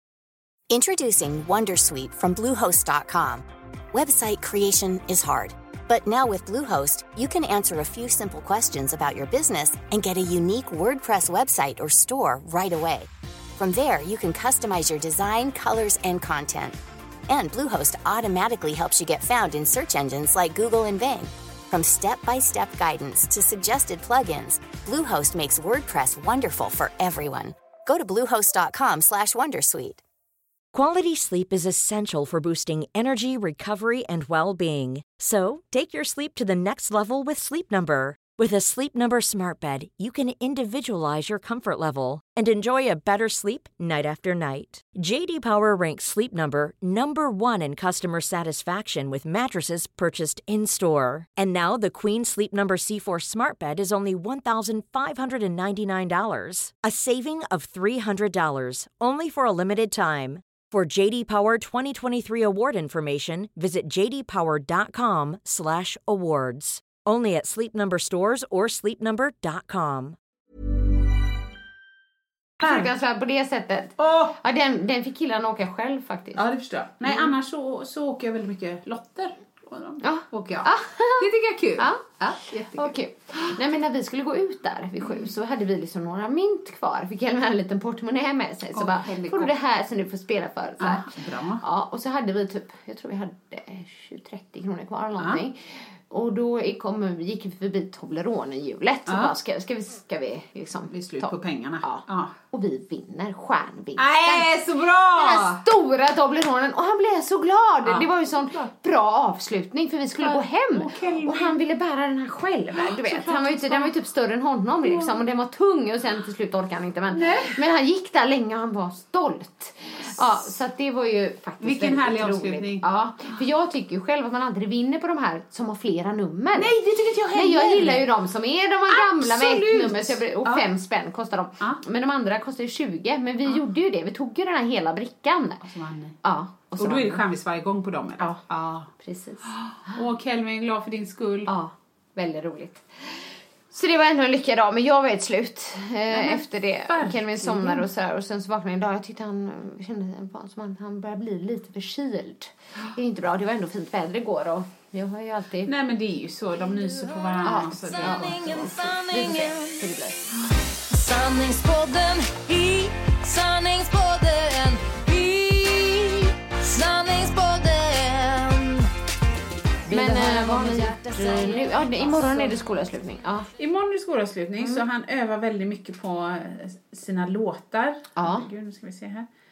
Introducing Wondersuite from Bluehost.com. Website creation is hard, but now with Bluehost, you can answer a few simple questions about your business and get a unique WordPress website or store right away. From there, you can customize your design, colors, and content. And Bluehost automatically helps you get found in search engines like Google and Bing. From step-by-step guidance to suggested plugins, Bluehost makes WordPress wonderful for everyone. Go to bluehost.com/wondersuite. Quality sleep is essential for boosting energy, recovery, and well being. So, take your sleep to the next level with Sleep Number. With a Sleep Number smart bed, you can individualize your comfort level and enjoy a better sleep night after night. JD Power ranks Sleep Number number one in customer satisfaction with mattresses purchased in store. And now the Queen Sleep Number C4 smart bed is only $1,599, a saving of $300, only for a limited time. For JD Power 2023 award information, visit jdpower.com/awards. Only at Sleep Number stores or sleepnumber.com. Fruktansvärt på det sättet. Åh! Ja, den, den fick killarna åka själv faktiskt. Ja, det förstår jag. Nej, annars så, så åker jag väldigt mycket lotter. Och Ja. Åker jag. Det tycker jag är kul. Ja. Ja, jättekul. Okej. Nej men när vi skulle gå ut där vid sju så hade vi liksom några mynt kvar. Fick Elvin en liten portmonnä med sig. Så Åh, bara, får du det här som du får spela för? Så. Ja, bra. Ja, och så hade vi typ, jag tror vi hade 20-30 kronor kvar eller någonting. Och då kom, gick vi förbi Toblerone-hjulet. Ja. bara, ska, ska vi, ska vi liksom är slut ta- på pengarna. Ja. Ja. Och vi vinner stjärnvinsten. Nej, så Den bra! här stora Tobleronen och han blev så glad. Ja. Det var ju sån bra avslutning för vi skulle Ja, gå hem. och Kelvin. Och han ville bära den här själv. Du vet. Han var ju, den var ju typ större än honom liksom, och den var tung och sen till slut orkade han inte. Men, men han gick där länge och han var stolt. Ja, så det var ju faktiskt Vilken härlig roligt. avslutning. Ja, för jag tycker ju själv att man aldrig vinner på de här som har flera nummer. Nej, det tycker inte jag heller. Nej, jag gillar ju de som är de gamla med ett nummer och fem spänn kostar de. Men de andra kostar ju 20. Men vi gjorde ju det. Vi tog ju den här hela brickan. Så vann ni. Ja. Och så då är det stjärnvis varje gång på dem eller? Ja. ja. Precis. Åh Kelvin, glad för din skull. Ja, väldigt roligt. Så det var ändå en lyckad dag, men jag var ett slut eh, efter det. Kelvin somnade och så här, och sen så vaknade jag en dag. Jag tyckte han kände som att han började bli lite förkyld. Det är inte bra. Det var ändå fint väder igår och jag har ju alltid... Nej men det är ju så, de nyser på varandra. Ja. så det Sanningen, Vi får se sanningen. hur det blir. Sanningspodden i sanningspodden i sanningspodden. Men eh, var vad har mitt ni hjärta gjort säger? nu? Ja, det, imorgon är det skolavslutning. Ja. Imorgon är det skolavslutning så han övar väldigt mycket på eh, sina låtar. Ja. Gud, nu ska vi se här.